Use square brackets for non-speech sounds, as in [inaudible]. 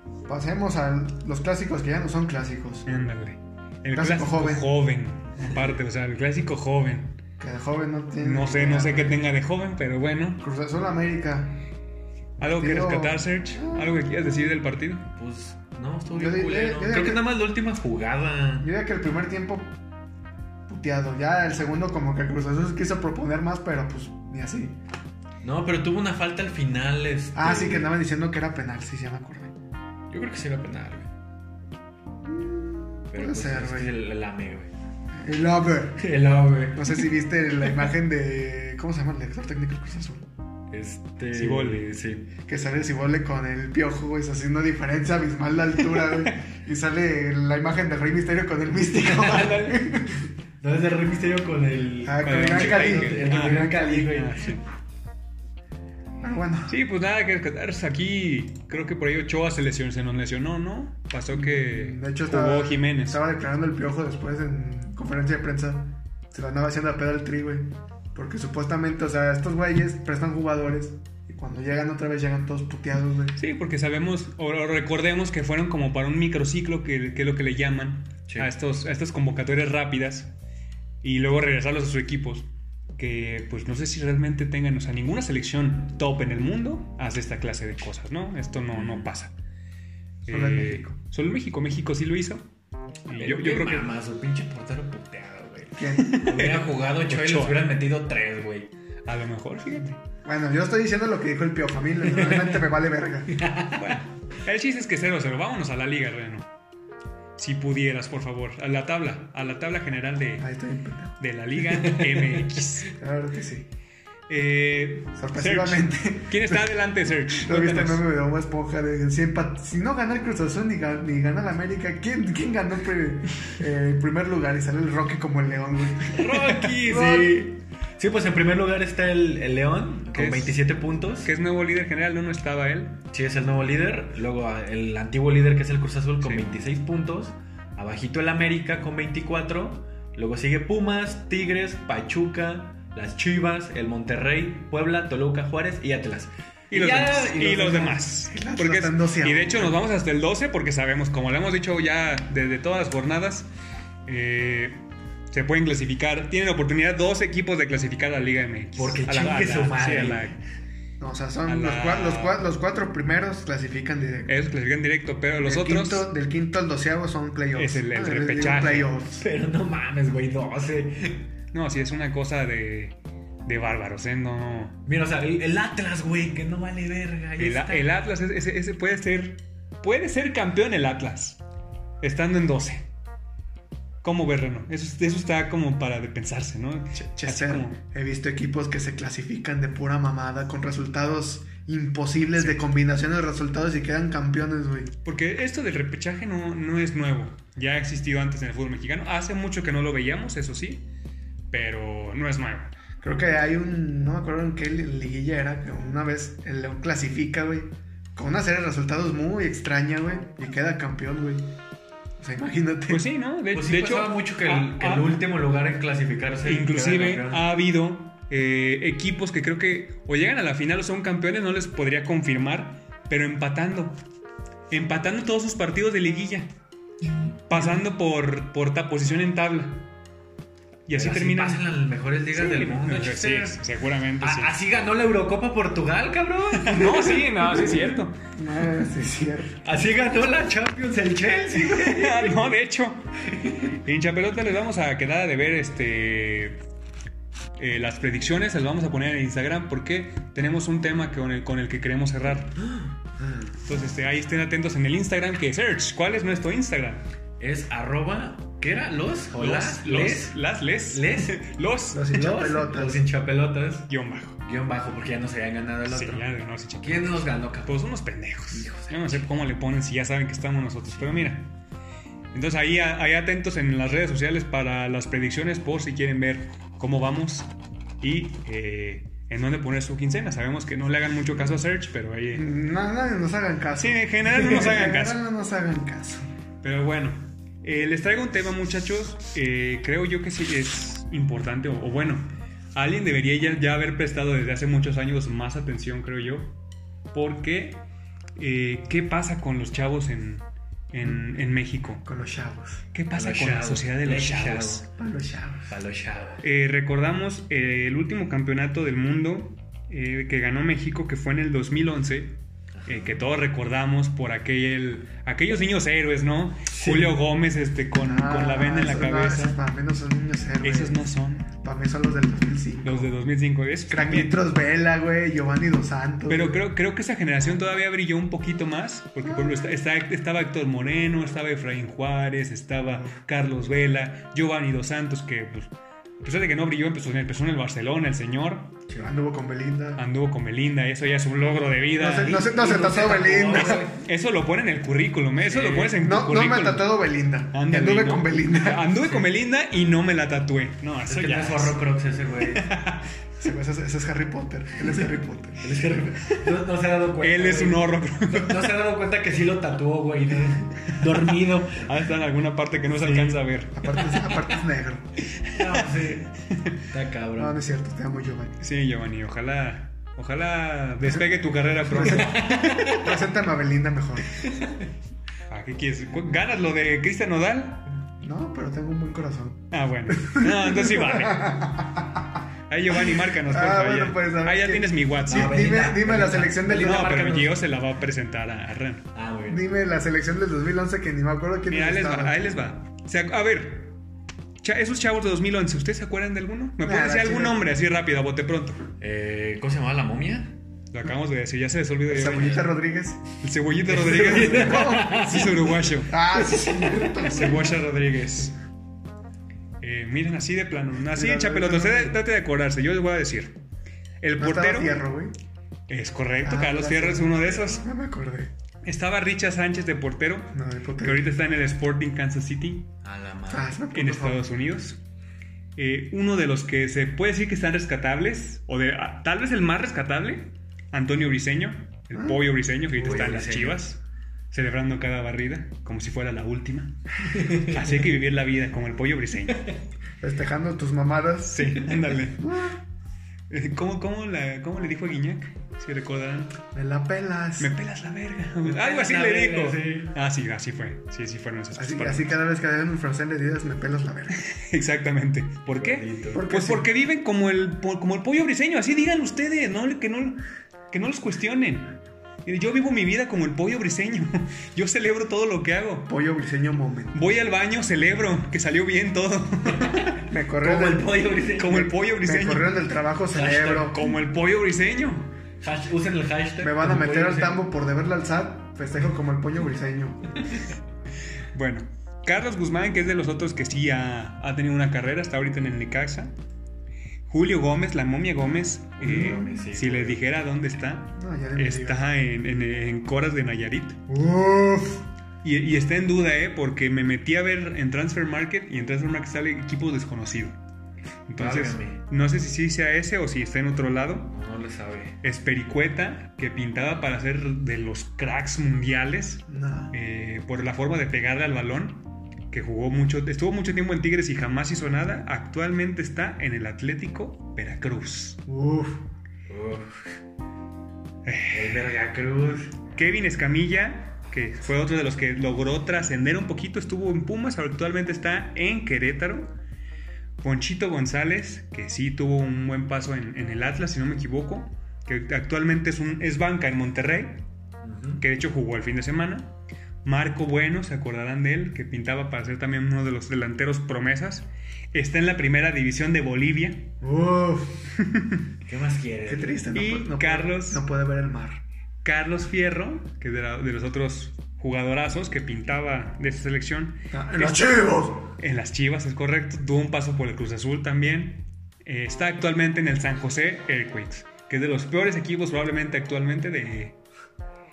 pasemos a los clásicos que ya no son clásicos. Ándale. El clásico, Clásico joven. joven. Aparte, o sea, el clásico joven. Que de joven no tiene. No sé, no sé qué tenga de joven, pero bueno. Cruz Azul América. ¿Algo que Digo- rescatar, Serge? ¿Algo que quieras decir del partido? Pues no, estuvo Yo bien di- culero. yo- yo Creo diría que que- nada más la última jugada. Yo diría que el primer tiempo puteado. Ya el segundo, como que Cruz Azul quiso proponer más, pero pues ni así. No, pero tuvo una falta al final. Este... Ah, sí, que andaban diciendo que era penal. Sí, ya me acordé. Yo creo que sí era penal, güey. Pero Puede pues, ser, es que güey. El, el AME, güey. [laughs] El Ave. El E, AME. No sé si viste la imagen de. ¿Cómo se llama el director técnico de Cruz Azul? Este. [laughs] Siboldi. sí. Que sale el Cibole con el piojo, güey, haciendo una diferencia abismal de altura, [laughs] güey. Y sale la imagen del Rey Misterio con el místico, güey. No es el Rey Misterio con el. Ah, con el el gran Che Cali. Heidel. El Ah. gran Cali, güey. Pero bueno, Sí, pues nada que rescatar. Aquí creo que por ahí Ochoa se lesionó, se nos lesionó, ¿no? Pasó que de hecho jugó estaba, Jiménez. estaba declarando el piojo después en conferencia de prensa. Se lo andaba haciendo a pedo al tri, güey. Porque supuestamente, o sea, estos güeyes prestan jugadores Y cuando llegan otra vez, llegan todos puteados, güey. Sí, porque sabemos, o o recordemos que fueron como para un microciclo, que, que es lo que le llaman Sí. a, estos, a estas convocatorias rápidas, y luego regresarlos a sus equipos. Que pues no sé si realmente tengan, o sea, ninguna selección top en el mundo hace esta clase de cosas, ¿no? Esto no, no pasa. Mm. Eh, Solo en México. Solo en México. México sí lo hizo. Y yo, yo creo que. Más, un pinche portero puteado, [laughs] güey. [laughs] ¿Quién? Hubiera jugado ocho y les Ochoa. hubieran metido tres, güey. A lo mejor, fíjate. Bueno, yo estoy diciendo lo que dijo el Pio [laughs] Familia, realmente me vale verga. Bueno, el chiste es que 0-0. Vámonos a la liga, Reno. Si pudieras, por favor. A la tabla. A la tabla general de, Ahí estoy bien pendejo. de [laughs] la Liga MX. Claro que sí. Eh, Sorpresivamente. Serge, ¿Quién está adelante, [laughs] Serge? ¿No viste el Cuéntanos. meme de Bob Esponja? De, si, empa- si no gana el Cruz Azul ni, ga- ni gana la América, ¿quién, quién ganó pri- eh, el primer lugar? Y sale el Rocky como el león, güey. Rocky, sí. Sí. Sí, pues en primer lugar está el, el León ¿Qué con es? 27 puntos. Que es nuevo líder general, no, no estaba él. Sí, es el nuevo líder. Luego ah, el antiguo líder que es el Cruz Azul con Sí. 26 puntos. Abajito el América con 24. Luego sigue Pumas, Tigres, Pachuca, las Chivas, el Monterrey, Puebla, Toluca, Juárez y Atlas. Y los Ya- demás. y los demás. El Atlas Porque es- está en doceavo. y de hecho nos vamos hasta el 12 porque sabemos, como le hemos dicho ya desde todas las jornadas, eh, se pueden clasificar. Tienen oportunidad dos equipos de clasificar a la Liga MX. Porque a la, chingue su madre. sí, a la- No, o sea, A son los, la- cua- los, cua- los cuatro primeros clasifican directo. Ellos clasifican directo, pero los Del otros... quinto- del quinto al doceavo son playoffs. Es el- el Ah, les digo repechaje. playoffs. Pero no mames, güey, 12. No, sí, es una cosa de, de bárbaros, ¿eh? No... Mira, o sea, el, el Atlas, güey, que no vale verga. ahí El, está. el Atlas, es- ese, ese puede ser... Puede ser campeón el Atlas, estando en 12. ¿Cómo ver, Reno? Eso, eso está como para de pensarse, ¿no? Chester, Así como- he visto equipos que se clasifican de pura mamada con resultados imposibles de combinaciones de resultados y quedan campeones, güey. Porque esto del repechaje no, no es nuevo. Ya ha existido antes en el fútbol mexicano. Hace mucho que no lo veíamos, eso sí. Pero no es nuevo. Creo que hay un, no me acuerdo en qué li- liguilla era, que una vez el León clasifica, güey, con una serie de resultados muy extraña, güey, y queda campeón, güey. O sea, imagínate. Pues sí, ¿no? De, Pues sí, de pasaba mucho que el, ah, que el ah, último lugar en clasificarse. Inclusive ah, quedara campeón. ha habido eh, equipos que creo que o llegan a la final o son campeones, no les podría confirmar, pero empatando. Empatando todos sus partidos de liguilla. Pasando por, por ta- posición en tabla. Y así Pero termina. Pasan las mejores ligas del mundo. Sí, Chester. Ah, seguramente sí. A- Así ganó la Eurocopa Portugal, cabrón. [laughs] No, sí, no, sí es cierto. [laughs] No, sí, es cierto. Así ganó la Champions el Chelsea, güey. [laughs] no, de [laughs] hecho. Hincha pelota, les vamos a quedar de ver este. eh, las predicciones las vamos a poner en Instagram porque tenemos un tema con el, con el que queremos cerrar. Entonces este, ahí estén atentos en el Instagram que search. ¿Cuál es nuestro Instagram? Es arroba, ¿qué era? ¿Los? ¿O las? los, ¿Les? las, les, ¿Les? [laughs] los, Los hinchapelotas. Los hinchapelotas. guión bajo. Guión bajo, porque ya no se habían ganado el Sí, otro. ya de no, sí, chica. ¿Quién nos ganó, cabrón? Pues unos pendejos. Hijos de Yo no sé cómo le ponen si ya saben que estamos nosotros. Pero mira. Entonces ahí, ahí atentos en las redes sociales para las predicciones por si quieren ver cómo vamos y eh, en dónde poner su quincena. Sabemos que no le hagan mucho caso a Search, pero ahí... No, no nos hagan caso. Sí, en general no nos hagan En caso. general No nos hagan caso. Pero bueno, eh, les traigo un tema muchachos. Eh, creo yo que sí es importante o, o bueno. Alguien debería ya, ya haber prestado desde hace muchos años más atención, creo yo. Porque, eh, ¿qué pasa con los chavos en, en, en México? Con los chavos. ¿Qué pasa Los con la chavos, sociedad de los los chavos? chavos. Con los chavos. Para los chavos. Eh, recordamos eh, el último campeonato del mundo eh, que ganó México, que fue en el 2011, eh, que todos recordamos por aquel, aquellos niños héroes, ¿no? Sí. Julio Gómez este, con, con la venda en la Ah, esos cabeza. No, para mí no son niños héroes. Esos no son Para mí son los del 2005. los de 2005. esos también. Craquitos Vela, güey, Giovanni Dos Santos. Pero güey. creo, creo que esa generación todavía brilló un poquito más, porque por Ah. ejemplo, está- está- estaba Héctor Moreno, estaba Efraín Juárez, estaba Carlos Vela, Giovanni Dos Santos, que pues, a pesar de que no brilló, empezó, en- empezó en el Barcelona, el señor, Anduvo con Belinda. anduvo con Belinda, eso ya es un logro de vida. No sé- no sé- no se Y trató se Belinda. tatuó, güey. Eso lo pone en el currículum, ¿eh? eso Sí. lo pones en tu No, no currículum. me ha tratado Belinda. Ándale, Anduve ¿no? Ah. con [laughs] Belinda. Anduve con Belinda y no me la tatué. No, Es eso que ya. no es es- Horror Crocs ese, güey. Sí, güey, ese, es- ese es Harry Potter. Él es Harry Potter. Es que no, no se ha dado cuenta. Él es un güey. horror. [laughs] No, no se ha dado cuenta que sí lo tatuó, güey. ¿no? Dormido. Ah, está en alguna parte que no se Sí. alcanza a ver. Aparte, es- aparte es negro. No, sí. Está No, cabrón. no es cierto. Te amo, Giovanni. Sí, Giovanni, ojalá Ojalá despegue tu [laughs] carrera pronto. [laughs] Preséntame a Belinda mejor. Ah, ¿Qué quieres? ¿Cu- ¿Ganas lo de Cristian Nodal? No, pero tengo un buen corazón. Ah, bueno. No, entonces sí vale. [laughs] Ahí Giovanni, márcanos, por Ah, favor. bueno, ya. pues, a ver ah, ya qué- tienes mi Sí, WhatsApp. Ah, Belinda, dime, dime la Belinda, selección del Belinda, no, pero márcanos. Gio se la va a presentar a, a Ren. Ah, muy bien. Dime la selección del 2011 que ni me acuerdo quién Mira, ahí les estaba. va, ahí les va. O sea, a ver, cha- esos chavos de 2011, ¿ustedes se acuerdan de alguno? ¿Me Nah, pueden decir la algún chida. nombre así rápido, a bote pronto? Eh, ¿Cómo se llamaba la momia? Lo acabamos de decir, ya se les olvidó. ya. Cebollita Rodríguez. El cebollita Rodríguez. sí, es uruguayo. Ah, sí, sí. El cebolla Rodríguez. Eh, miren, así de plano. Así, Mira, chapeloto, no, no, usted no. trate de acordarse, yo les voy a decir. El No portero. estaba Fierro, güey. Es correcto, Ah, Carlos gracias. Fierro es uno de esos. No me acordé. Estaba Richa Sánchez de portero, No, el que portero. ahorita está en el Sporting Kansas City. A la Ah, madre. hazme punto, en por favor. Estados Unidos. Eh, uno de los que se puede decir que están rescatables, o de, ah, tal vez el más rescatable, Antonio Briseño, el Ah. pollo briseño que ahorita Pollo está en las Briseño. chivas, celebrando cada barrida como si fuera la última. [laughs] Así hay que vivir la vida como el pollo briseño. Festejando tus mamadas. Sí, [laughs] ándale. Eh, ¿Cómo, cómo, la- ¿Cómo le dijo a Guiñac? Si recordarán, Me la pelas. me pelas la verga. Me Algo pelas así la le verga, dijo. sí. Ah, sí, así fue. Sí, sí fueron esas Así, palabras. así cada vez que vean un francés de Adidas me pelas la verga. Exactamente. ¿Por qué? Gordito. ¿Por qué Pues sí? porque viven como el, po- como el pollo briseño, así digan ustedes, ¿no? Que, no, que no los cuestionen. Mire, Yo vivo mi vida como el pollo briseño. [laughs] Yo celebro todo lo que hago. Pollo briseño moment. Voy al baño, celebro que salió bien todo. Me corrieron Como el del- pollo briseño. Como el pollo Me briseño. corrieron del trabajo celebro. [laughs] Como el pollo briseño. Hash- usen el hashtag. Me van a como meter pollo al briseño. tambo por deberle al SAT. Festejo como el pollo briseño. Bueno, Carlos Guzmán, que es de los otros que sí ha, ha tenido una carrera, está ahorita en el Necaxa. Julio Gómez, la momia Gómez. Julio eh, Gómez, sí. si les dijera dónde está, No, ya le está en, en- en Coras de Nayarit. Uff. Y, y está en duda, ¿eh? Porque me metí a ver en Transfer Market y en Transfer Market sale equipo desconocido. Entonces, Válgame. no sé si sí sea ese o si está en otro lado. No le sabe. Espericueta, que pintaba para ser de los cracks mundiales No. eh, por la forma de pegarle al balón, que jugó mucho, estuvo mucho tiempo en Tigres y jamás hizo nada. Actualmente está en el Atlético Veracruz. Uff. Uf. El Veracruz. Kevin Escamilla, que fue otro de los que logró trascender un poquito, estuvo en Pumas, actualmente está en Querétaro. Ponchito González, que sí tuvo un buen paso en, en el Atlas, si no me equivoco, que actualmente es, un, es banca en Monterrey, Ujú. que de hecho jugó el fin de semana. Marco Bueno, se acordarán de él, que pintaba para ser también uno de los delanteros promesas. Está en la primera división de Bolivia. Uff. ¿Qué más quieres? Qué triste. No, Y pu- no Carlos. Puede, no puede ver el mar. Carlos Fierro, que de, la- de los otros jugadorazos que pintaba de esa selección, Ah, Está- los chivos! En las Chivas, es correcto. Tuvo un paso por el Cruz Azul también. Eh, está actualmente en el San José Earthquakes, que es de los peores equipos probablemente actualmente de,